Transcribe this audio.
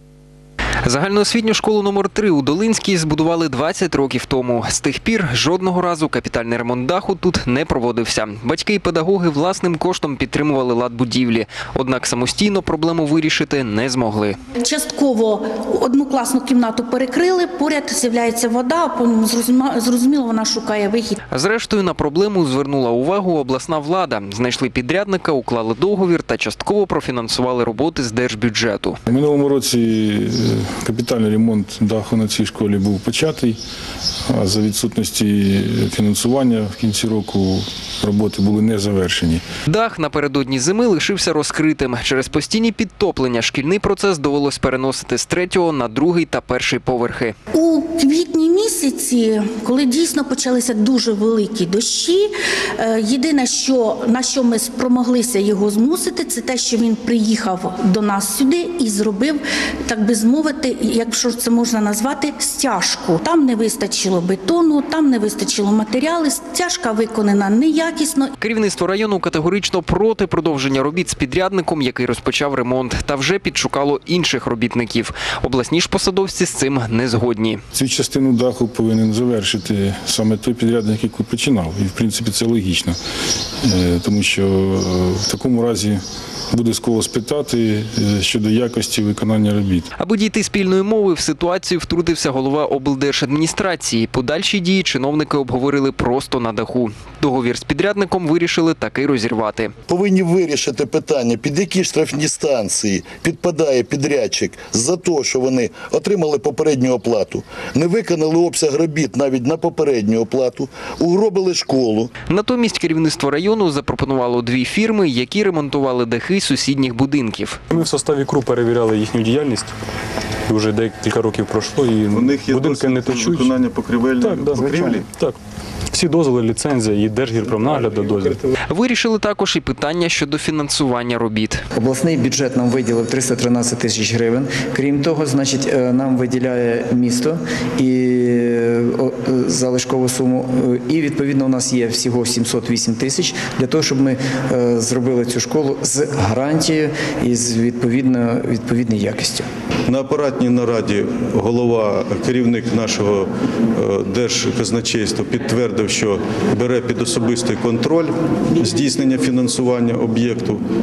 Загальноосвітню школу номер 3 у Долинській збудували 20 років тому. З тих пір жодного разу капітальний ремонт даху тут не проводився. Батьки і педагоги власним коштом підтримували лад будівлі. Однак самостійно проблему вирішити не змогли. Частково одну класну кімнату перекрили, поряд з'являється вода, зрозуміло, вона шукає вихід. Зрештою, на проблему звернула увагу обласна влада. Знайшли підрядника, уклали договір та частково профінансували роботи з держбюджету. У минулому році капітальний ремонт даху на цій школі був початий, а за відсутності фінансування в кінці року роботи були не завершені. Дах напередодні зими лишився розкритим. Через постійні підтоплення шкільний процес довелось переносити з третього на другий та перший поверхи. У квітні місяці, коли дійсно почалися дуже великі дощі, е, єдине, що на що ми спромоглися його змусити, це те, що він приїхав до нас сюди і зробив, так би змовити, якщо це можна назвати, стяжку. Там не вистачило бетону, там не вистачило матеріалу. Стяжка виконана неякісно. Керівництво району категорично проти продовження робіт з підрядником, який розпочав ремонт, та вже підшукало інших робітників. Обласні ж посадовці з цим не згодні. Цю частину даху повинен завершити саме той підрядник, який починав. І в принципі це логічно, Е, тому що е, в такому разі буде з кого спитати е, щодо якості виконання робіт. Аби дійти спільної мови, в ситуацію втрутився голова облдержадміністрації. Подальші дії чиновники обговорили просто на даху. Договір з підрядником вирішили таки розірвати. повинні вирішити питання, під які штрафні станції підпадає підрядчик за те, що вони отримали попередню оплату, не виконали обсяг робіт навіть на попередню оплату, угробили школу. Натомість керівництво району запропонувало дві фірми, які ремонтували дахи сусідніх будинків. Ми в составі КРУ перевіряли їхню діяльність. І вже декілька років пройшло, і У них є будинки не досвід течуть. виконання покрівельної Так, да, покрівлі. звичайно. Так. Всі дозволи, ліцензія, і Держгірпромнагляду дозвіл. Вирішили також і питання щодо фінансування робіт. Обласний бюджет нам виділив 313 тисяч гривень. Крім того, значить, е, нам виділяє місто і е, о, е, залишкову суму. Е, І відповідно у нас є всього 708 тисяч для того, щоб ми е, зробили цю школу з гарантією і з відповідно відповідною якістю. На апаратній нараді голова, керівник нашого е, держказначейства підтвердив, що бере під особистий контроль здійснення фінансування об'єкту.